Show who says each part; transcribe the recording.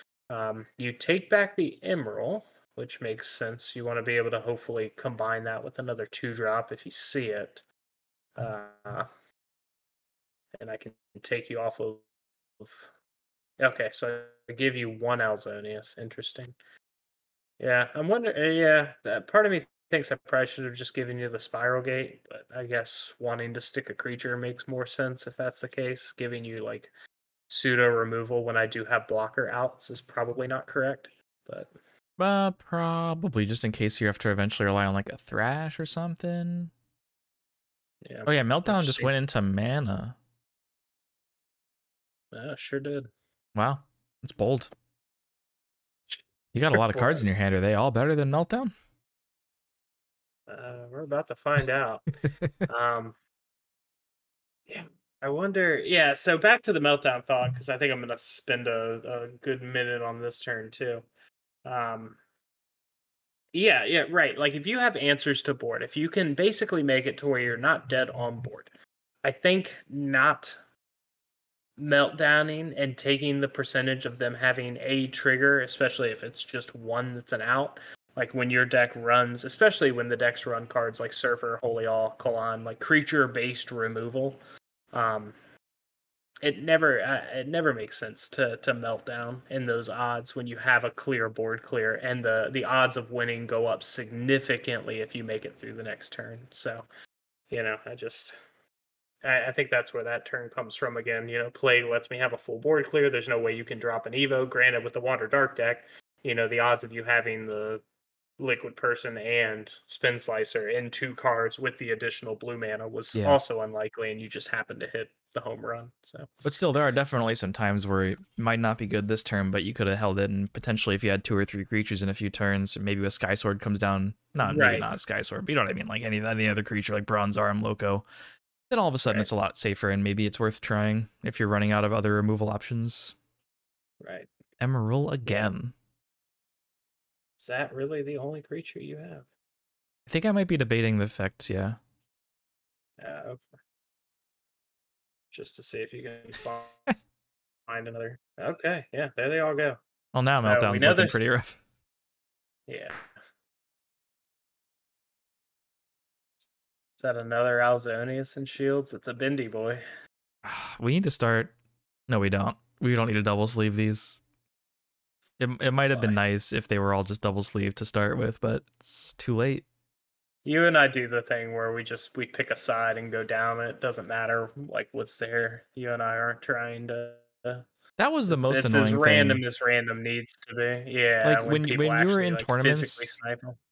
Speaker 1: um, you take back the Emerald, which makes sense. You want to be able to hopefully combine that with another two drop if you see it. Uh, and I can take you off of. Okay, so I give you one Alzonius. Interesting. Yeah, I'm wondering. Yeah, that part of me thinks I probably should have just given you the spiral gate, but I guess wanting to stick a creature makes more sense if that's the case. Giving you like pseudo removal when I do have blocker outs is probably not correct, but
Speaker 2: uh, probably just in case you have to eventually rely on like a thrash or something. Yeah. Oh yeah, meltdown just went into mana.
Speaker 1: Yeah, sure did.
Speaker 2: Wow, it's bold. You got a lot of cards in your hand. Are they all better than meltdown?
Speaker 1: Uh, we're about to find out. um, yeah, I wonder. Yeah, so back to the meltdown thought because I think I'm going to spend a, a good minute on this turn too. Um, yeah, yeah, right. Like if you have answers to board, if you can basically make it to where you're not dead on board, I think not meltdowning and taking the percentage of them having a trigger, especially if it's just one that's an out, like when your deck runs, especially when the decks run cards like Surfer, Holy Awe, Kalan, like creature based removal. Um, it never uh, it never makes sense to to melt down in those odds when you have a clear board clear and the the odds of winning go up significantly if you make it through the next turn. So, you know, I just I, I think that's where that turn comes from again. You know, play lets me have a full board clear. There's no way you can drop an Evo. Granted, with the Water Dark deck, you know the odds of you having the liquid person and spin slicer in two cards with the additional blue mana was yeah. also unlikely and you just happened to hit the home run so
Speaker 2: but still there are definitely some times where it might not be good this turn but you could have held it and potentially if you had two or three creatures in a few turns maybe a sky sword comes down not right. maybe not a sky sword but you know what i mean like any any other creature like bronze arm loco then all of a sudden right. it's a lot safer and maybe it's worth trying if you're running out of other removal options
Speaker 1: right
Speaker 2: emerald again
Speaker 1: is that really the only creature you have?
Speaker 2: I think I might be debating the effect, yeah.
Speaker 1: Yeah, okay. Just to see if you can find another. Okay, yeah, there they all go.
Speaker 2: Well, now so Meltdown's looking pretty rough.
Speaker 1: Yeah. Is that another Alzonius and Shields? It's a bendy boy.
Speaker 2: We need to start. No, we don't. We don't need to double sleeve these. It, it might have been nice if they were all just double sleeve to start with, but it's too late.
Speaker 1: You and I do the thing where we just we pick a side and go down. It doesn't matter like what's there. You and I aren't trying to.
Speaker 2: That was the
Speaker 1: it's,
Speaker 2: most
Speaker 1: it's
Speaker 2: annoying
Speaker 1: as
Speaker 2: thing.
Speaker 1: random as random needs to be. Yeah,
Speaker 2: Like, when-
Speaker 1: people
Speaker 2: when you were in
Speaker 1: like,
Speaker 2: tournaments,
Speaker 1: physically snipe 'em.